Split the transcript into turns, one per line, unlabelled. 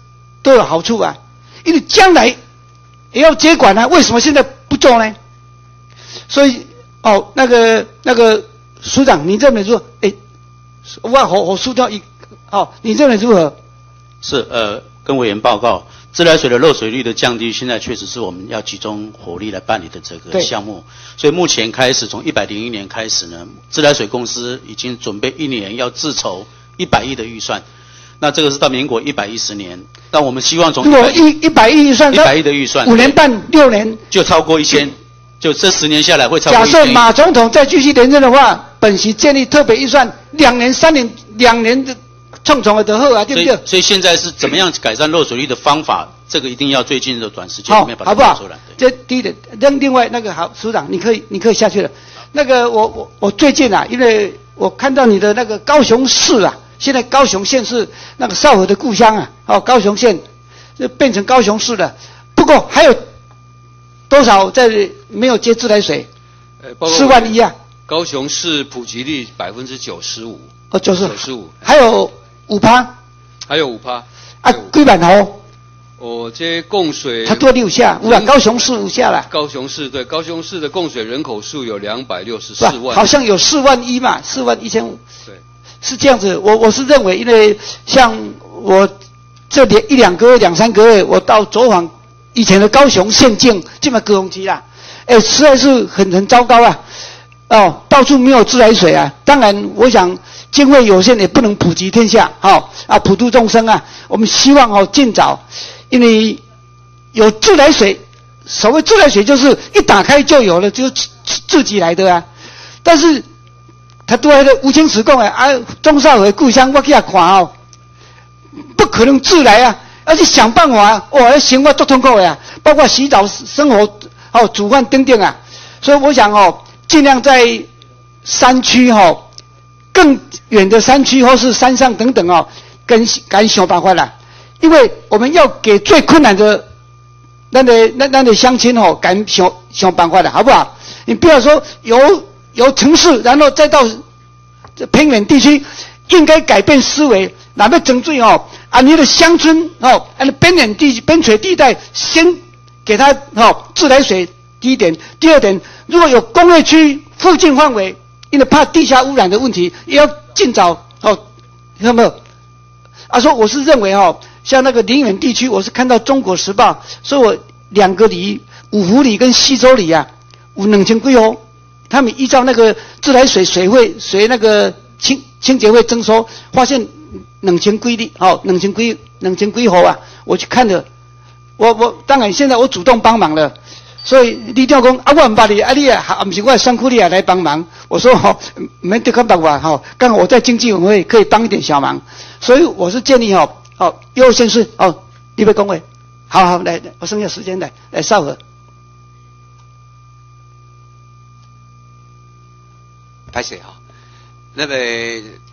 都有好处啊，因为将来也要接管啊，为什么现在不做呢？所以哦那个那个署长，你这边说，哎，我我我输掉一。好，你认为如何？
是呃，跟委员报告，自来水的漏水率的降低，现在确实是我们要集中火力来办理的这个项目。所以目前开始，从一百零一年开始呢，自来水公司已经准备一年要自筹一百亿的预算。那这个是到民国一百一十年，但我们希望从
如果一一百亿预算，
一百亿的预算，
五年半六年
就超过一千，就这十年下来会超过。
假设马总统再继续连任的话，本席建立特别预算，两年三年两年的。重重的后啊，对不对？
所以现在是怎么样改善漏水率的方法？这个一定要最近的短时间里面把它
做出来。这第一点，另另外那个好，署长你可以你可以下去了。那个我我我最近啊，因为我看到你的那个高雄市啊，现在高雄县是那个少河的故乡啊，哦，高雄县就变成高雄市了。不过还有多少在没有接自来水？呃，四万一啊。
高雄市普及率百分之九十五。
哦，九十
九十五，
还有。五趴，
还有五趴
啊！几万户？
哦，这供水，
它多六下，五万。高雄市五下了。
高雄市对，高雄市的供水人口数有两百六十四万，
好像有四万一嘛，四万一千五。
对，
是这样子。我我是认为，因为像我这里一两个月、两三个月，我到走访以前的高雄县境，这么高雄区啦，哎，实在是很很糟糕啊！哦，到处没有自来水啊。当然，我想。经费有限，也不能普及天下，好啊，普度众生啊！我们希望哦，尽早，因为有自来水所谓自来水就是一打开就有了，就自自己来的啊。但是他都还在无清池讲啊，啊，钟少伟故乡我去遐看哦，不可能自来啊，而且想办法，哦，生活多痛苦呀，包括洗澡、生活、哦，煮饭等等啊。所以我想哦，尽量在山区哈，更远的山区或是山上等等哦，跟赶想办法啦。因为我们要给最困难的那那那那的乡亲哦，赶想想办法的好不好？你不要说由由城市，然后再到这偏远地区，应该改变思维，哪怕整罪哦啊，你的乡村哦，啊，边远地边陲地带，先给他哦自来水。第一点，第二点，如果有工业区附近范围，因为怕地下污染的问题，也要尽早哦，看到没有？啊，说我是认为哦。像那个宁远地区，我是看到《中国时报》说，我两个里五湖里跟西周里啊，五冷清归哦，他们依照那个自来水水会随那个清清洁会征收，发现冷清归的哦，冷清归冷清归河啊，我去看了，我我当然现在我主动帮忙了，所以李调工啊，我唔把你啊，你啊，唔是我辛苦你啊来帮忙，我说哦，没得看办法哈，刚好我在经济委员会可以帮一点小忙，所以我是建议哦。好，优先是哦，预备工位，好好来，我剩下时间来来稍后。
拍谁哈？那个